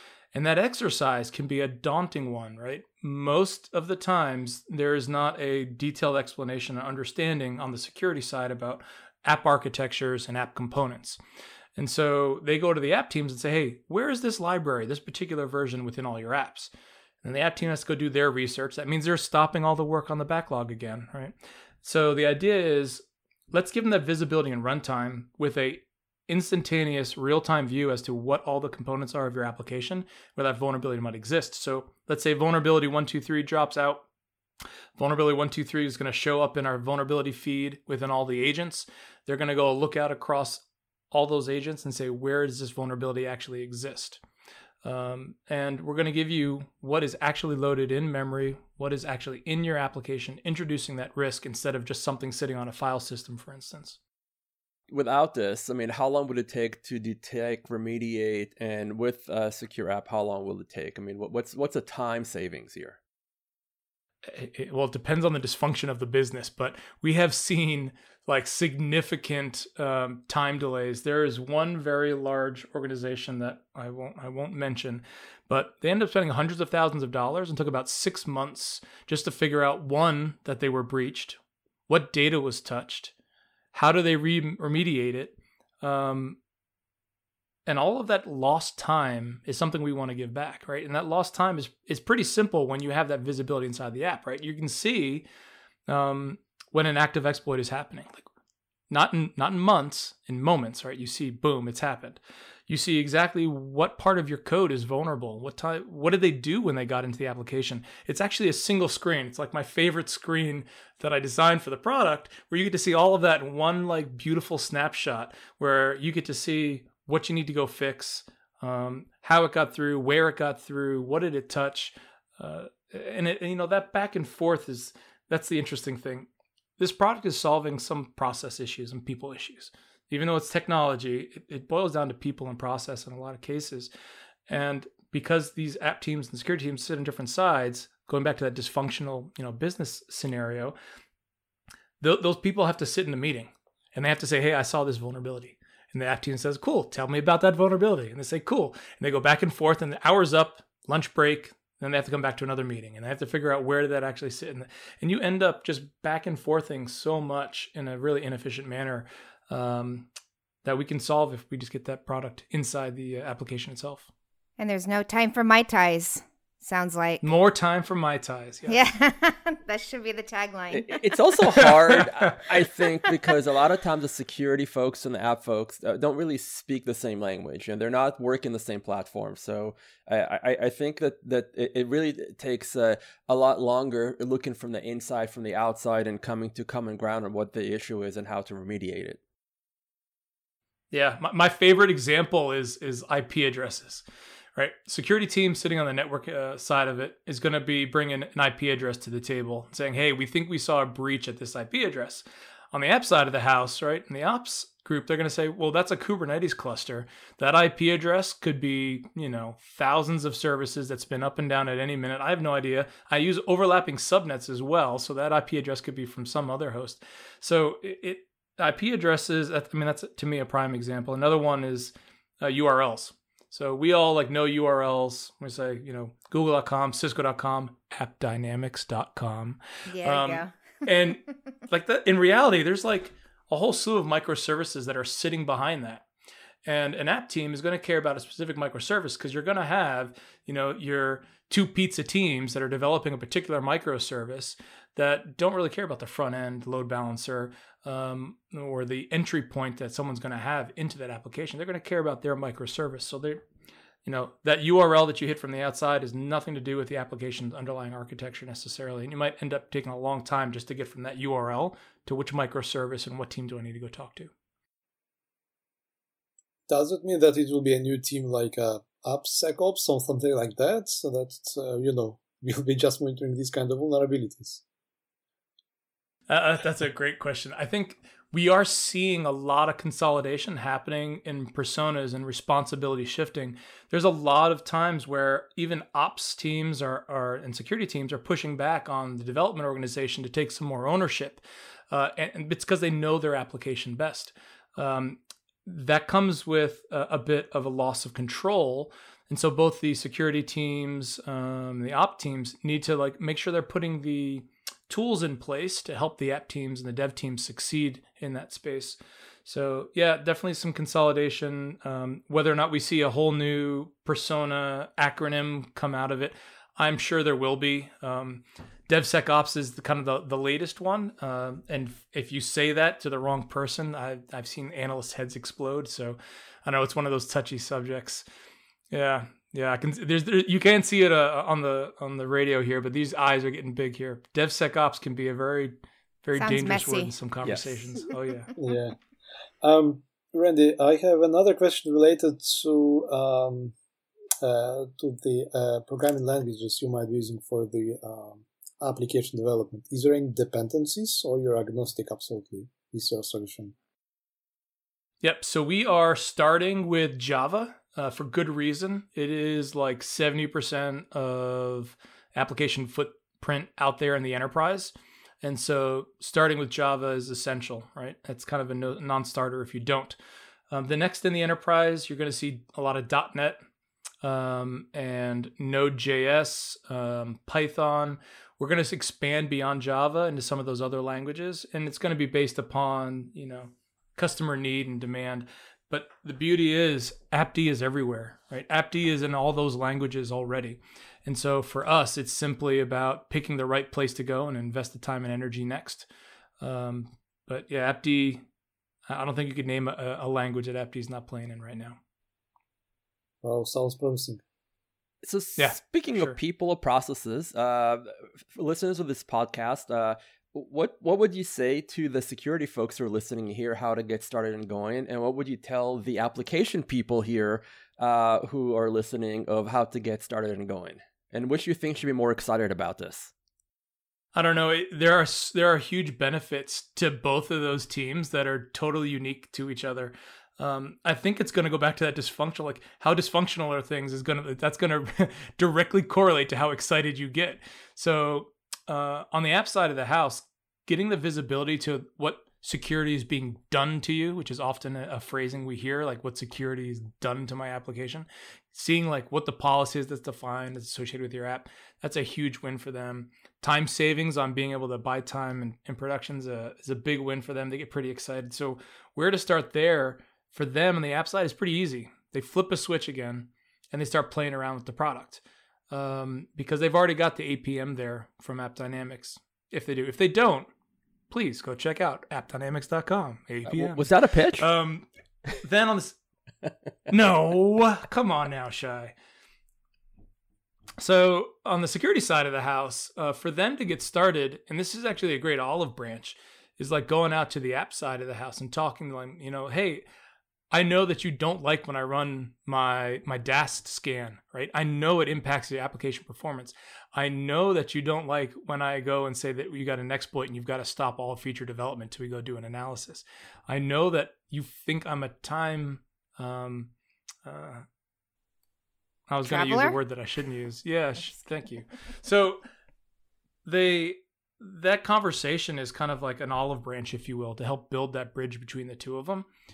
And that exercise can be a daunting one, right? Most of the times, there is not a detailed explanation or understanding on the security side about app architectures and app components. And so they go to the app teams and say, hey, where is this library, this particular version within all your apps? And the app team has to go do their research. That means they're stopping all the work on the backlog again, right? So the idea is let's give them that visibility and runtime with a instantaneous real-time view as to what all the components are of your application where that vulnerability might exist. So let's say vulnerability 123 drops out. Vulnerability 123 is going to show up in our vulnerability feed within all the agents. They're going to go look out across all those agents and say, where does this vulnerability actually exist? Um, and we're going to give you what is actually loaded in memory, what is actually in your application, introducing that risk instead of just something sitting on a file system, for instance. Without this, I mean, how long would it take to detect, remediate, and with a secure app, how long will it take? I mean, what's what's a time savings here? It, well, it depends on the dysfunction of the business, but we have seen like significant um, time delays. There is one very large organization that I won't I won't mention, but they ended up spending hundreds of thousands of dollars and took about six months just to figure out one that they were breached, what data was touched, how do they re- remediate it, um, and all of that lost time is something we want to give back, right? And that lost time is is pretty simple when you have that visibility inside the app, right? You can see. Um, when an active exploit is happening. Like not in not in months, in moments, right? You see, boom, it's happened. You see exactly what part of your code is vulnerable. What time what did they do when they got into the application? It's actually a single screen. It's like my favorite screen that I designed for the product, where you get to see all of that in one like beautiful snapshot where you get to see what you need to go fix, um, how it got through, where it got through, what did it touch. Uh, and it, and, you know that back and forth is that's the interesting thing this product is solving some process issues and people issues. Even though it's technology, it, it boils down to people and process in a lot of cases. And because these app teams and security teams sit on different sides, going back to that dysfunctional, you know, business scenario, th- those people have to sit in a meeting and they have to say, "Hey, I saw this vulnerability." And the app team says, "Cool, tell me about that vulnerability." And they say, "Cool," and they go back and forth, and the hours up, lunch break, then they have to come back to another meeting and they have to figure out where did that actually sit the, and you end up just back and forthing so much in a really inefficient manner um, that we can solve if we just get that product inside the uh, application itself and there's no time for my ties. Sounds like more time for mai tais. Yeah, that should be the tagline. it's also hard, I think, because a lot of times the security folks and the app folks uh, don't really speak the same language, and they're not working the same platform. So I, I, I think that that it, really takes uh, a lot longer looking from the inside, from the outside, and coming to common ground on what the issue is and how to remediate it. Yeah, my, my favorite example is is IP addresses right? Security team sitting on the network uh, side of it is going to be bringing an IP address to the table, saying, "Hey, we think we saw a breach at this IP address." On the app side of the house, right, in the ops group, they're going to say, "Well, that's a Kubernetes cluster. That IP address could be, you know, thousands of services that spin up and down at any minute. I have no idea. I use overlapping subnets as well, so that IP address could be from some other host. So it IP addresses. I mean, that's to me a prime example. Another one is uh, URLs so we all like know URLs. We say, you know, google.com, cisco.com, appdynamics.com. Yeah, um, yeah. and like that in reality, there's like a whole slew of microservices that are sitting behind that. And an app team is going to care about a specific microservice because you're going to have, you know, your two pizza teams that are developing a particular microservice that don't really care about the front end load balancer um, or the entry point that someone's going to have into that application. They're going to care about their microservice. So they, you know, that URL that you hit from the outside has nothing to do with the application's underlying architecture necessarily. And you might end up taking a long time just to get from that URL to which microservice and what team do I need to go talk to. Does it mean that it will be a new team like uh, AppSecOps or something like that, so that uh, you know we'll be just monitoring these kind of vulnerabilities? Uh, uh, that's a great question. I think we are seeing a lot of consolidation happening in personas and responsibility shifting. There's a lot of times where even ops teams are, are and security teams are pushing back on the development organization to take some more ownership, uh, and it's because they know their application best. Um, that comes with a, a, bit of a loss of control. And so both the security teams, um, the op teams need to like make sure they're putting the tools in place to help the app teams and the dev teams succeed in that space. So yeah, definitely some consolidation. Um, whether or not we see a whole new persona acronym come out of it, I'm sure there will be. Um, DevSecOps is the, kind of the, the latest one. Uh, and if you say that to the wrong person, I've I've seen analyst heads explode. So I know it's one of those touchy subjects. Yeah, yeah. I can. There's there, you can't see it uh, on the on the radio here, but these eyes are getting big here. DevSecOps can be a very very Sounds dangerous messy. word in some conversations. Yes. Oh yeah. yeah. Um, Randy, I have another question related to um, uh, to the uh, programming languages you might be using for the um, application development. Is there any dependencies, or you're agnostic absolutely? Is your solution? Yep. So we are starting with Java uh, for good reason. It is like 70% of application footprint out there in the enterprise. And so starting with Java is essential, right? It's kind of a non starter if you don't. Um, the next in the enterprise, you're going to see a lot of .NET um, and Node.js, um, Python. We're going to expand beyond Java into some of those other languages, and it's going to be based upon you know customer need and demand. But the beauty is AppD is everywhere, right? AppD is in all those languages already. And so for us, it's simply about picking the right place to go and invest the time and energy next. Um, but yeah, AppD, I don't think you could name a, a language that AppD is not playing in right now. Well, sounds promising. So yeah, speaking sure. of people or processes, uh, listeners of this podcast, uh, what what would you say to the security folks who are listening here how to get started and going, and what would you tell the application people here uh, who are listening of how to get started and going, and which you think should be more excited about this? I don't know. There are there are huge benefits to both of those teams that are totally unique to each other um, I think it's going to go back to that dysfunctional, like how dysfunctional are things is going to, that's going to directly correlate to how excited you get. So uh, on the app side of the house, getting the visibility to what security is being done to you, which is often a, a phrasing we hear, like what security is done to my application, seeing like what the policy is that's defined that's associated with your app, that's a huge win for them. Time savings on being able to buy time in, in production is a, is a big win for them. They get pretty excited. So where to start there? for them on the app side is pretty easy. They flip a switch again and they start playing around with the product um, because they've already got the APM there from AppDynamics. If they do, if they don't, please go check out appdynamics.com. APM. Uh, was that a pitch? Um, then on this, no, come on now, Shai. So on the security side of the house, uh, for them to get started, and this is actually a great olive branch, is like going out to the app side of the house and talking to them. You know, hey, I know that you don't like when I run my my DAST scan, right? I know it impacts the application performance. I know that you don't like when I go and say that you got an exploit and you've got to stop all feature development till we go do an analysis. I know that you think I'm a time. Um, uh, I was going to use a word that I shouldn't use. Yeah, sh- thank you. So they that conversation is kind of like an olive branch, if you will, to help build that bridge between the two of them.